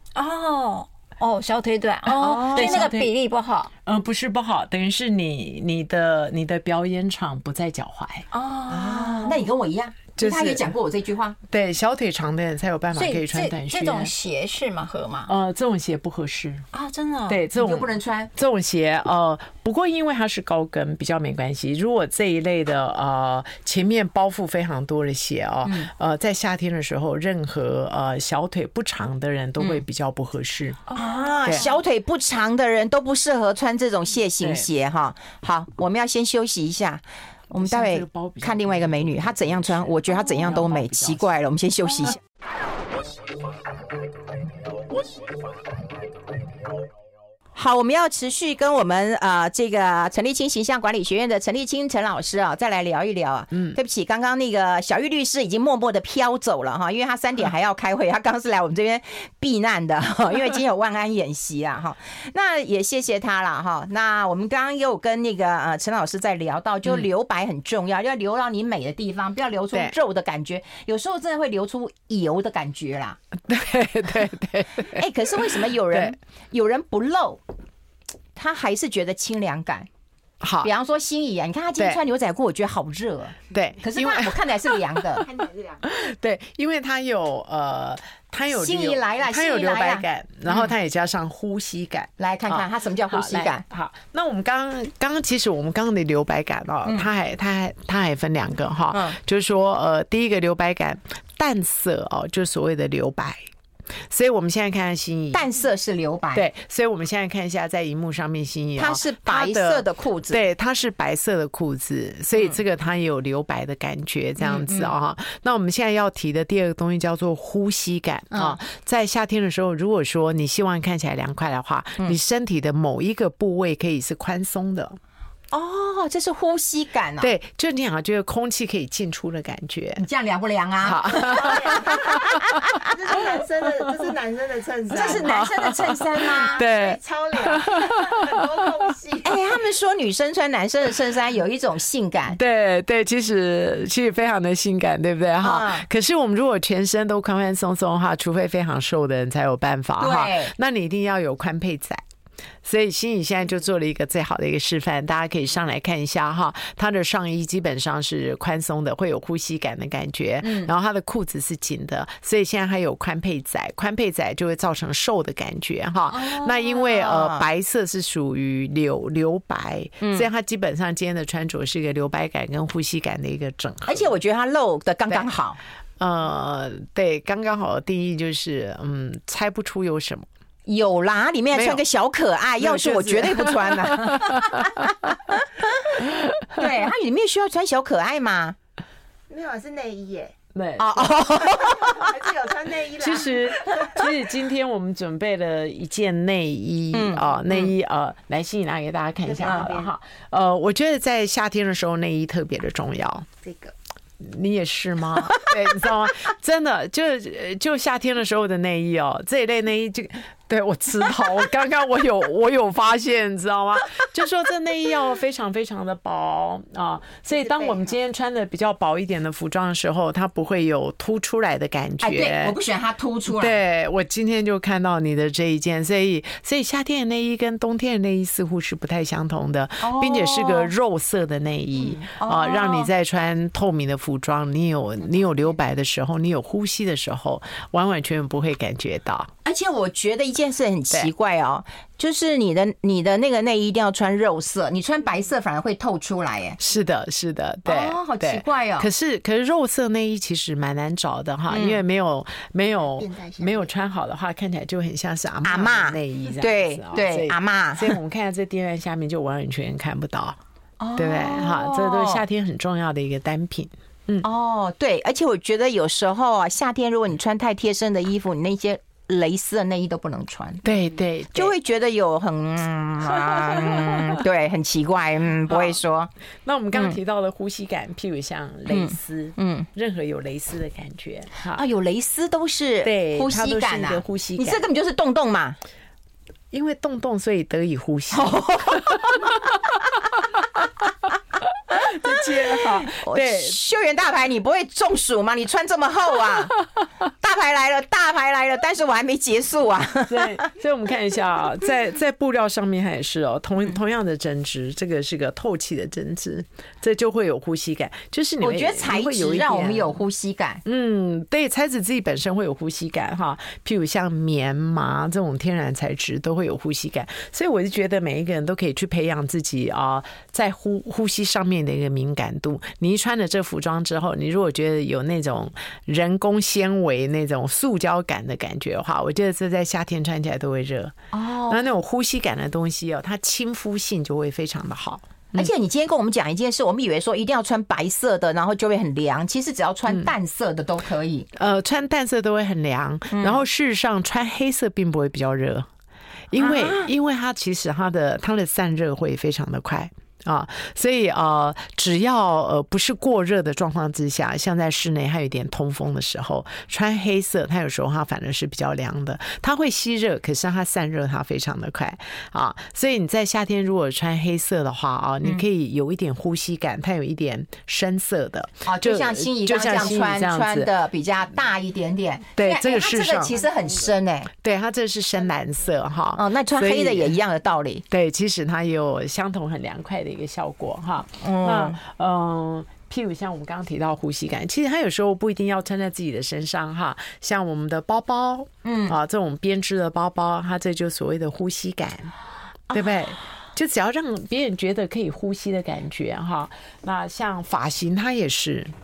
哦哦，小腿短哦，所以那小个腿比例不好嗯，不是不好，等于是你你的你的表演场不在脚踝，哦啊，那你跟我一样，就是他也讲过我这句话。对，小腿长的人才有办法所可以以穿这短靴这。种鞋适吗？合吗？呃，这种鞋不合适，啊，真的哦，对，这你就种不能穿这种鞋，呃，不过因为它是高跟，比较没关系。如果这一类的呃前面包覆非常多的鞋哦，嗯呃，在夏天的时候，任何呃小腿不长的人都嗯会比较不合适。啊，对小腿不长的人都不适合穿这种蟹对形鞋哈。好，我们要先休息一下。我们待像这个包会比较看另外一个美女，她怎样穿，我觉得她怎样都美，奇怪了。我们先休息一下。好，我们要持续跟我们呃这个陈立清形象管理学院的陈立清陈老师啊，再来聊一聊啊。嗯，对不起，刚刚那个小玉律师已经默默的飘走了哈，因为他三点还要开会，他刚是来我们这边避难的， 哈因为今天有万安演习啊哈。 那也谢谢他了哈。那我们刚刚也有跟那个呃陈老师在聊到，就留白很重要，要留到你美的地方，不要留出嗯对皱的感觉，有时候真的会留出油的感觉啦。 对对对，哎、可是为什么有人有人不露，他还是觉得清凉感？好比，方说心仪啊，你看他今天对穿牛仔裤，我觉得好热啊，对， 可是因为他我 看起来是凉的。对，因为它有呃，它有心仪留来啦它心有仪留来嗯白啦感，然后它也加上呼吸感。来看看好他什么叫呼吸感。啊好，来好那我们刚刚刚其实我们刚刚的留白感哦，它还它还它还分两个哈，嗯就是说呃，第一个留白感淡色哦，就是所谓的留白。所以我们现在看看心仪，淡色是留白，，对，所以我们现在看一下在荧幕上面心仪哦，它是白色的裤子，对，它是白色的裤子，所以这个它也有留白的感觉，这样子啊、那我们现在要提的第二个东西叫做呼吸感啊、在夏天的时候，如果说你希望看起来凉快的话，你身体的某一个部位可以是宽松的，哦，这是呼吸感啊。，对，就你好，就是空气可以进出的感觉。你这样凉不凉啊？ 好，这是男生的，这是男生的衬衫，这是男生的衬衫吗？。 对，超凉，很多空隙。 哎，他们说女生穿男生的衬衫有一种性感，对对，其实其实非常的性感，对不对哈？嗯可是我们如果全身都宽宽松松的话，除非非常瘦的人才有办法哈对。那你一定要有宽配仔。所以心宇现在就做了一个最好的一个示范，大家可以上来看一下哈。她的上衣基本上是宽松的，会有呼吸感的感觉，嗯然后她的裤子是紧的，所以现在还有宽配仔，宽配仔就会造成瘦的感觉哈。哦那因为呃白色是属于留留白，嗯所以它基本上今天的穿着是一个留白感跟呼吸感的一个整合。而且我觉得它露的刚刚好。呃，对，刚刚好的定义就是嗯，猜不出有什么。有啦，里面还没有穿个小可爱，没有要是我就是绝对不穿的。 对，它里面需要穿小可爱吗？没有，是内衣耶，对哦哦，还是有穿内衣啦。其实，其实今天我们准备了一件内衣嗯啊，内衣呃，来，欣怡拿给大家看一下好了哈。呃，我觉得在夏天的时候，内衣特别的重要。这个你也是吗？ 对，你知道吗？真的，就呃就夏天的时候的内衣哦，这一类内衣就。对，我知道，我刚刚我有我有发现，你知道吗？就说这内衣要非常非常的薄啊，所以当我们今天穿的比较薄一点的服装的时候，它不会有凸出来的感觉。哎，对，我不喜欢它凸出来。对我今天就看到你的这一件，所以所以夏天的内衣跟冬天的内衣似乎是不太相同的，哦并且是个肉色的内衣嗯啊、让你在穿透明的服装，你有你有留白的时候，你有呼吸的时候，完完全全不会感觉到。而且我觉得一件事很奇怪哦，就是你的你的那个内衣一定要穿肉色，你穿白色反而会透出来耶。是的，是的，对，哦好奇对怪哦嗯可是可是肉色内衣其实蛮难找的哈，因为没有没有没有穿好的话，看起来就很像是阿阿嬷嬷的内衣这样对子哦所对，以阿嬷所以我们看下这订单下面就完完全全看不到，对不对？好，这都是夏天很重要的一个单品。哦，对，而且我觉得有时候啊，夏天如果你穿太贴身的衣服，你那些蕾丝的内衣都不能穿。对对，对就会觉得有很、嗯啊 嗯对，很奇怪，嗯，不会说，那我们刚刚提到的呼吸感，譬如像蕾丝，嗯，任何有蕾丝的感觉，哈啊，，有蕾丝都是对呼它吸都是感一啊个，呼吸你感这根本就是洞洞嘛，因为动动所以得以呼吸。直接哈， 对秀媛大牌，你不会中暑吗？你穿这么厚啊！大牌来了，大牌来了，但是我还没结束啊！所以，所以我们看一下啊，在在布料上面它也是哦，嗯同同样的针织，这个是个透气的针织，这就会有呼吸感，就是你我会觉得材你会质有一让我们点有呼吸感，嗯，对，材质自己本身会有呼吸感哈，譬如像棉麻这种天然材质都会有呼吸感，所以我就觉得每一个人都可以去培养自己啊、在呼呼吸上面的一个敏感度。你一穿了这服装之后，你如果觉得有那种人工纤维那种塑胶感的感觉的话，我觉得这在夏天穿起来都会热哦。那那种呼吸感的东西哦，它亲肤性就会非常的好。而且你今天跟我们讲一件事，我们以为说一定要穿白色的，然后就会很凉，其实只要穿淡色的都可以。呃，穿淡色都会很凉，然后事实上穿黑色并不会比较热。因为因为它其实它的它的散热会非常的快。啊，所以呃，只要呃不是过热的状况之下，像在室内还有一点通风的时候，穿黑色它有时候它反而是比较凉的，它会吸热，可是它散热它非常的快啊，所以你在夏天如果穿黑色的话啊，你可以有一点呼吸感，它有一点深色的，哦，就像心仪啊就刚这像样心仪穿这样穿子的比较大一点点，对哎这个它是这个上其实很深哎，对，它这是深蓝色哈，哦，那穿黑的所以也一样的道理，对，其实它也有相同很凉快的一个效果哈。嗯那嗯、譬如像我们刚刚提到呼吸感，其实它有时候不一定要穿在自己的身上哈，像我们的包包，嗯啊，这种编织的包包，它这就所谓的呼吸感，啊对不对？就只要让别人觉得可以呼吸的感觉哈。那像发型，它也是